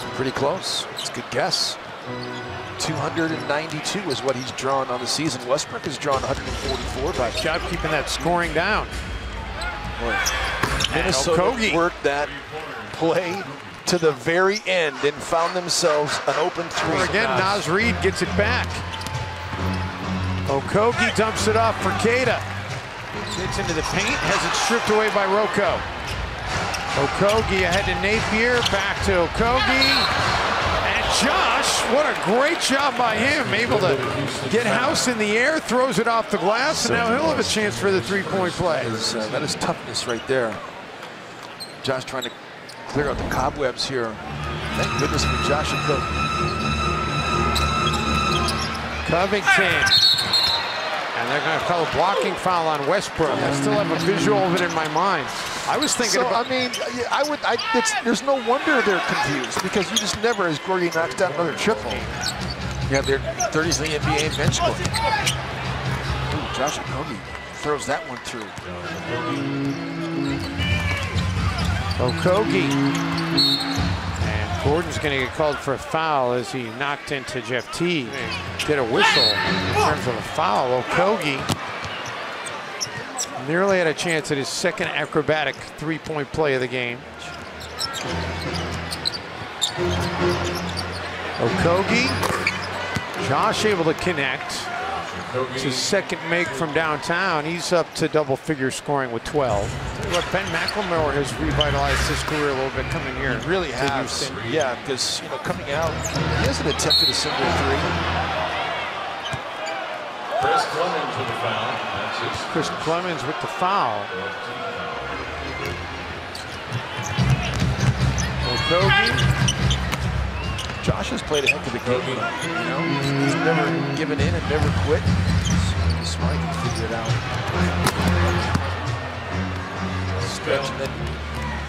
Pretty close. It's a good guess. 292 is what he's drawn on the season. Westbrook has drawn 144. But job keeping that scoring down. Minnesota Okogie. worked that play to the very end and found themselves an open three. Or again, Naz Reid gets it back. Okogie dumps it off for Keita. Gets into the paint, has it stripped away by Rocco. Okogie ahead to Napier, back to Okogie. And Josh, what a great job by him, able to get House in the air, throws it off the glass, and now he'll have a chance for the three-point play. Is, uh, that is toughness right there. Josh trying to clear out the cobwebs here. Thank goodness for Josh and Cook. Covington. And they're going to call a blocking foul on Westbrook. I still have a visual of it in my mind. I was thinking So, about I mean, I would. I, it's, there's no wonder they're confused because you just never, as Gorgui knocks down another triple, Yeah, have their 30s in the NBA bench score. Ooh, Josh Okogie throws that one through. Okogie. Gordon's going to get called for a foul as he knocked into Jeff T. Did a whistle in terms of a foul. Okogie nearly had a chance at his second acrobatic three-point play of the game. Okogie. Josh able to connect. It's his second make from downtown. He's up to double figure scoring with 12. Tell you what, Ben McLemore has revitalized his career a little bit coming here. It really to has. Yeah, because you know, coming out, he hasn't attempted a single three. Chris Clemons with the foul. That's Chris Clemons with the foul. Okogie. Josh has played a heck of a game. You know, he's, he's never given in and never quit. He's, smart. He can figure it out. Stretch and then,